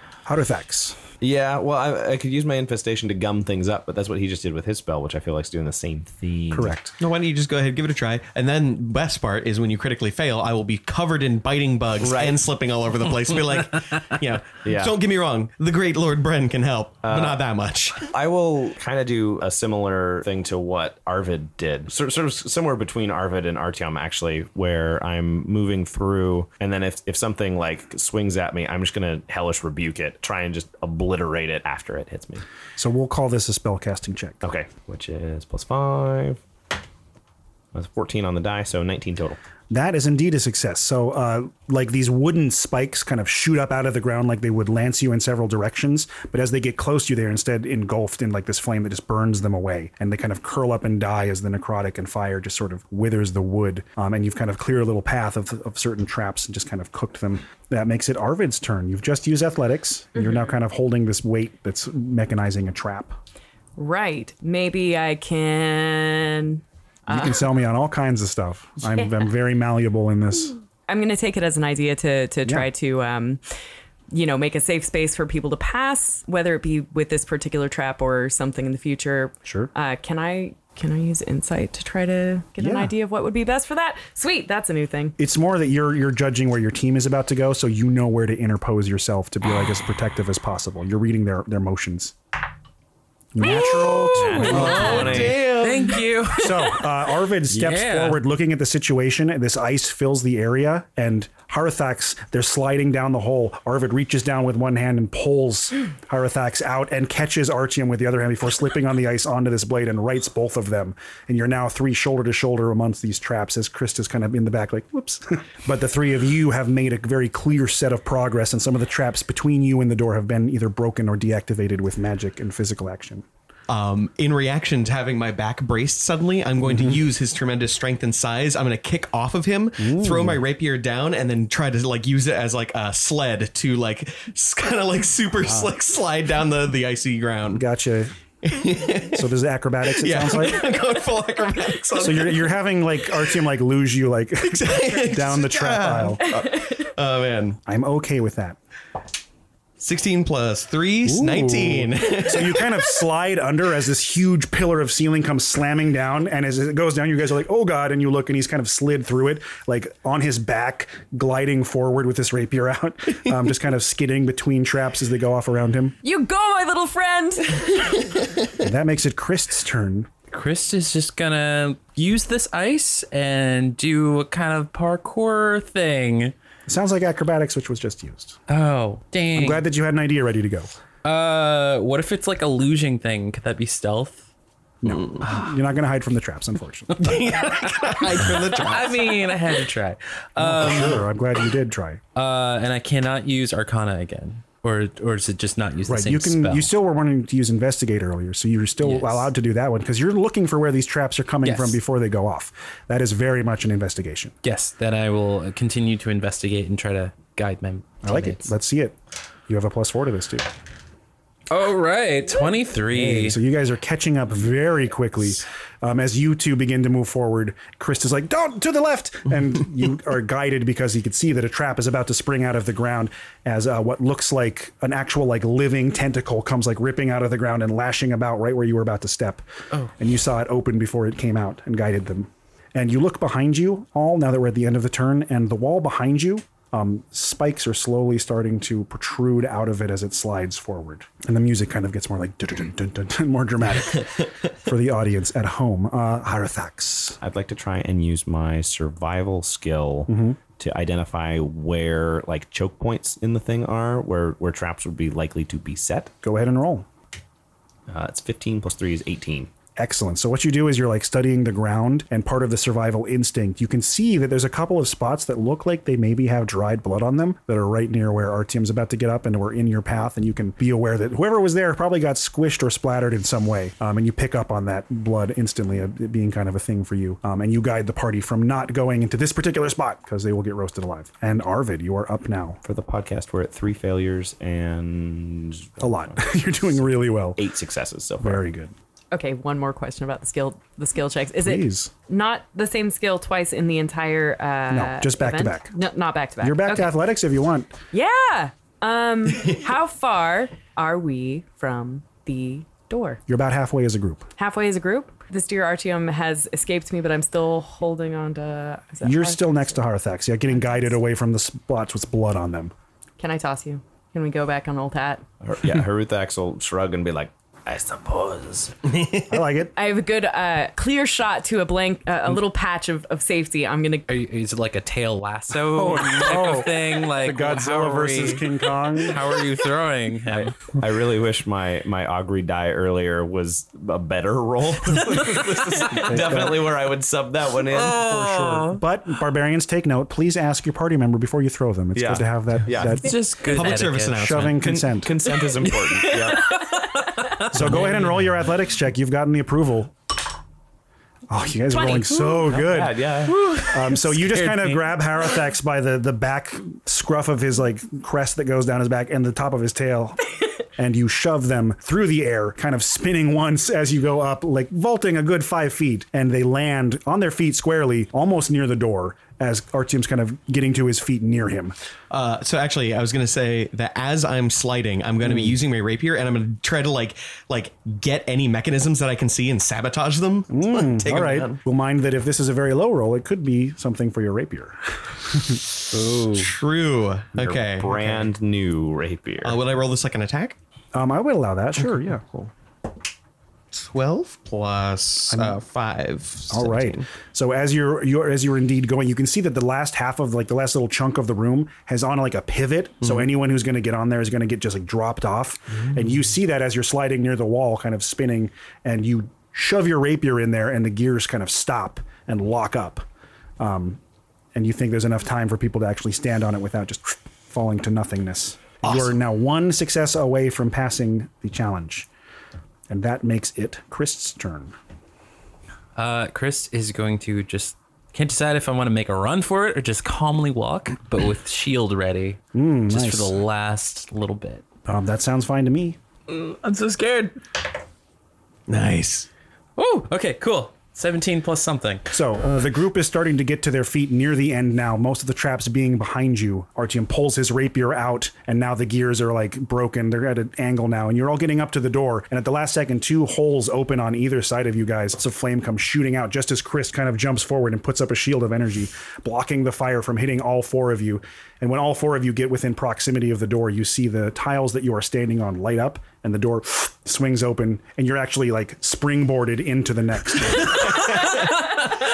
Herathax Yeah, well, I, I could use my infestation to gum things up, but that's what he just did with his spell, which I feel like is doing the same thing. correct No, why don't you just go ahead, give it a try, and then best part is when you critically fail, I will be covered in biting bugs and slipping all over the place. Be like, you know, Yeah. don't get me wrong, the great Lord Bren can help, Uh, but not that much. I will kind of do a similar thing to what Arvid did, sort, sort of somewhere between Arvid and Artyom, actually, where I'm moving through, and then if, if something like swings at me, I'm just gonna hellish rebuke it, try and just obliterate it after it hits me. so we'll call this a spellcasting check Okay, which is plus five. That's 14 on the die, so 19 total. That is indeed a success. So, uh, like these wooden spikes kind of shoot up out of the ground like they would lance you in several directions. But as they get close to you, they're instead engulfed in like this flame that just burns them away. And they kind of curl up and die as the necrotic and fire just sort of withers the wood. Um, and you've kind of cleared a little path of, of certain traps and just kind of cooked them. That makes it Arvid's turn. You've just used athletics. and You're now kind of holding this weight that's mechanizing a trap. Right. Maybe I can. You can sell me on all kinds of stuff. I'm, I'm very malleable in this. I'm going to take it as an idea to to try Yeah. to um you know, make a safe space for people to pass, whether it be with this particular trap or something in the future. Sure. Uh, can I can I use insight to try to get an Yeah. idea of what would be best for that? Sweet, that's a new thing. it's more that you're you're judging where your team is about to go, so you know where to interpose yourself to be like as protective as Oh possible. You're reading their their motions. Natural. tw- Twenty. Thank you. So uh, Arvid steps Yeah. forward, looking at the situation. and This ice fills the area, and Harathax, they're sliding down the hole. Arvid reaches down with one hand and pulls Harathax out and catches Artyom with the other hand before slipping on the ice onto this blade and rights both of them. And you're now three shoulder to shoulder amongst these traps as Krista's kind of in the back, like, whoops. but the three of you have made a very clear set of progress, and some of the traps between you and the door have been either broken or deactivated with magic and physical action. Um, in reaction to having my back braced suddenly, I'm going Mm-hmm. to use his tremendous strength and size. I'm going to kick off of him, throw my rapier down, and then try to like use it as like a sled to like kind of like super slick slide down the the icy ground. Gotcha. so there's acrobatics, it yeah, sounds like. going full acrobatics. On So you're you're having like Artyom like lose you like down the trap aisle. oh man, I'm okay with that. 16 plus 3 is 19. So you kind of slide under as this huge pillar of ceiling comes slamming down, and as it goes down, you guys are like, "Oh god!" And you look, and he's kind of slid through it, like on his back, gliding forward with this rapier out, um, just kind of skidding between traps as they go off around him. You go, my little friend. And that makes it Christ's turn. Chris is just gonna use this ice and do a kind of parkour thing. It sounds like acrobatics, which was just used. Oh, dang. I'm glad that you had an idea ready to go. uh, what if it's like a losing thing? Could that be stealth? You're not going to hide from the traps, unfortunately. I mean, I had to try. sure, I'm glad you did try. Uh, and I cannot use Arcana again, or or is it just not use the Right, same you can. spell? You still were wanting to use investigate earlier, so you're still Yes. allowed to do that one because you're looking for where these traps are coming Yes. from before they go off. That is very much an investigation. yes, then I will continue to investigate and try to guide my. I like it. Let's see it. You have a plus four to this too. All right, twenty three. So you guys are catching up very quickly. Um, as you two begin to move forward, Chris is like, "Don't to the left," and you are guided because he could see that a trap is about to spring out of the ground. As uh, what looks like an actual like living tentacle comes like ripping out of the ground and lashing about right where you were about to step. Oh. And you saw it open before it came out and guided them. And you look behind you all now that we're at the end of the turn, and the wall behind you um, spikes are slowly starting to protrude out of it as it slides forward. And the music kind of gets more like dun, dun, dun, dun, dun, more dramatic for the audience at home. Uh, Harathax. I'd like to try and use my survival skill to identify where like choke points in the thing are, where where traps would be likely to be set. Go ahead and roll. Uh, it's 15 plus 3 is 18. Excellent. So what you do is you're like studying the ground and part of the survival instinct. You can see that there's a couple of spots that look like they maybe have dried blood on them that are right near where Artyom's about to get up and we're in your path and you can be aware that whoever was there probably got squished or splattered in some way. Um, and you pick up on that blood instantly, uh, it being kind of a thing for you. Um, and you guide the party from not going into this particular spot because they will get roasted alive. And Arvid, you are up now. For the podcast, we're at three failures and A lot. you're doing really well. eight successes so far. Very good. okay, one more question about the skill the skill checks. Is Please. it not the same skill twice in the entire? Uh, No, just back to event? back. No, not back to back. You're back Okay. to athletics if you want. Yeah. Um, how far are we from the door? You're about halfway as a group. Halfway as a group. This dear Artium has escaped me, but I'm still holding on to. is that You're hard? still next to Harathax. Yeah, getting guided away from the spots with blood on them. Can I toss you? Can we go back on old hat? Her- yeah, Haruthax will shrug and be like, I suppose. I like it. I have a good uh, clear shot to a blank, uh, Mm. a little patch of, of safety. I'm gonna. Are you, is it like a tail Oh, lasso type of thing? Like how are we, King Kong. How are you throwing him? I really wish my my augury die earlier was a better roll. this is definitely where I would sub that one in. But barbarians, take note. Please ask your party member before you throw them. It's Yeah. good to have that, Yeah. that Just good Public service etiquette. announcement. shoving consent. Consent is important. yeah. so go ahead and roll your athletics check. You've gotten the approval. Oh, you guys are 20. rolling so good. Bad, yeah. Um, so you just Scared kind of me. grab Harathax by the, the back scruff of his like crest that goes down his back and the top of his tail. And you shove them through the air, kind of spinning once as you go up, like vaulting a good five feet. And they land on their feet squarely, almost near the door, as Artyom's kind of getting to his feet near him. Uh, so actually, I was gonna say that as I'm sliding, I'm gonna be Hmm. using my rapier and I'm gonna try to like like get any mechanisms that I can see and sabotage them. Hmm, Take All them right. down. We'll mind that if this is a very low roll, it could be something for your rapier. True. Okay. Brand new rapier. Uh, would I roll this like an attack? Um, I would allow that. Sure. Yeah. 12 plus uh, 5. All right. 17. So as you're you're as you're indeed going, you can see that the last half of like the last little chunk of the room has on like a pivot. So anyone who's going to get on there is going to get just like dropped off. And you see that as you're sliding near the wall, kind of spinning, and you shove your rapier in there, and the gears kind of stop and lock up. Um, and you think there's enough time for people to actually stand on it without just falling to nothingness. You are now one success away from passing the challenge. And that makes it Chris's turn. Uh, Chris is going to just can't decide if I want to make a run for it or just calmly walk, but with shield ready, just for nice. the last little bit. Um, that sounds fine to me. I'm so scared. Nice. Oh, okay, cool. 17 plus something. So uh, the group is starting to get to their feet near the end now, most of the traps being behind you. Artyom pulls his rapier out, and now the gears are like broken. They're at an angle now, and you're all getting up to the door. And at the last second, two holes open on either side of you guys. So flame comes shooting out just as Chris kind of jumps forward and puts up a shield of energy, blocking the fire from hitting all four of you. And when all four of you get within proximity of the door, you see the tiles that you are standing on light up, and the door swings open, and you're actually like springboarded into the next.